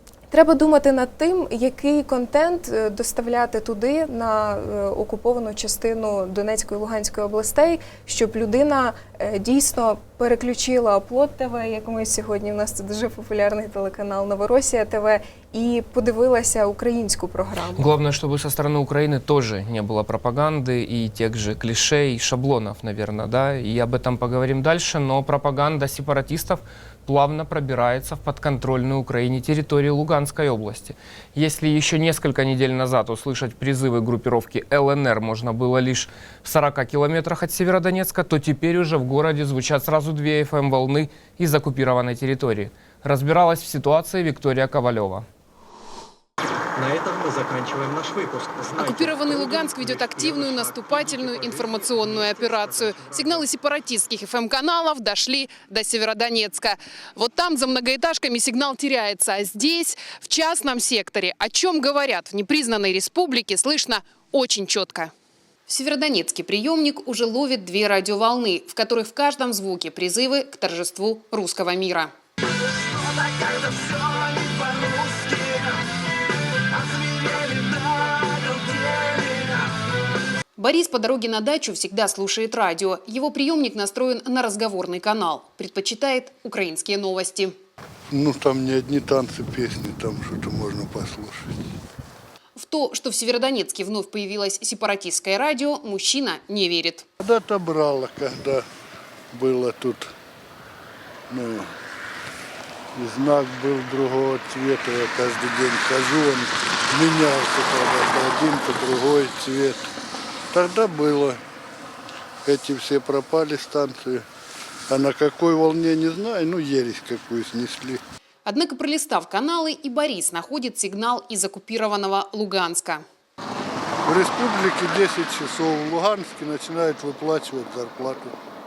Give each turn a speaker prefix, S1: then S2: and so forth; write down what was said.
S1: Треба думати над тим, який контент е, доставляти туди на е, окуповану частину Донецької і Луганської областей, щоб людина е, дійсно переключила оплот ТВ, як ми сьогодні. У нас це дуже популярний телеканал Новоросія ТВ і подивилася українську програму.
S2: Головне, щоб со сторони України теж не було пропаганди і тих же клішей, шаблонів, мабуть, да? і об этом поговорим далі. Но пропаганда сепаратистів плавно пробирается в подконтрольную Украине территорию Луганской области. Если еще несколько недель назад услышать призывы группировки ЛНР можно было лишь в 40 километрах от Северодонецка, то теперь уже в городе звучат сразу две ФМ-волны из оккупированной территории. Разбиралась в ситуации Виктория Ковалева.
S3: На этом мы заканчиваем наш выпуск. Знайте,
S4: Оккупированный Луганск ведет активную наступательную информационную операцию. Сигналы сепаратистских ФМ-каналов дошли до Северодонецка. Вот там за многоэтажками сигнал теряется, а здесь, в частном секторе, о чем говорят в непризнанной республике, слышно очень четко. В Северодонецке приемник уже ловит две радиоволны, в которых в каждом звуке призывы к торжеству русского мира. Борис по дороге на дачу всегда слушает радио. Его приемник настроен на разговорный канал. Предпочитает украинские новости.
S5: Ну, там не одни танцы, песни, там что-то можно послушать.
S4: В то, что в Северодонецке вновь появилось сепаратистское радио, мужчина не верит.
S5: Когда-то брало, когда было тут, ну, и знак был другого цвета, я каждый день хожу, он менялся, когда то один, то другой цвет. Тогда было. Эти все пропали станции. А на какой волне, не знаю, ну, ересь какую снесли.
S4: Однако, пролистав каналы, и Борис находит сигнал из оккупированного Луганска.
S5: В республике 10 часов, в Луганске начинают выплачивать зарплату.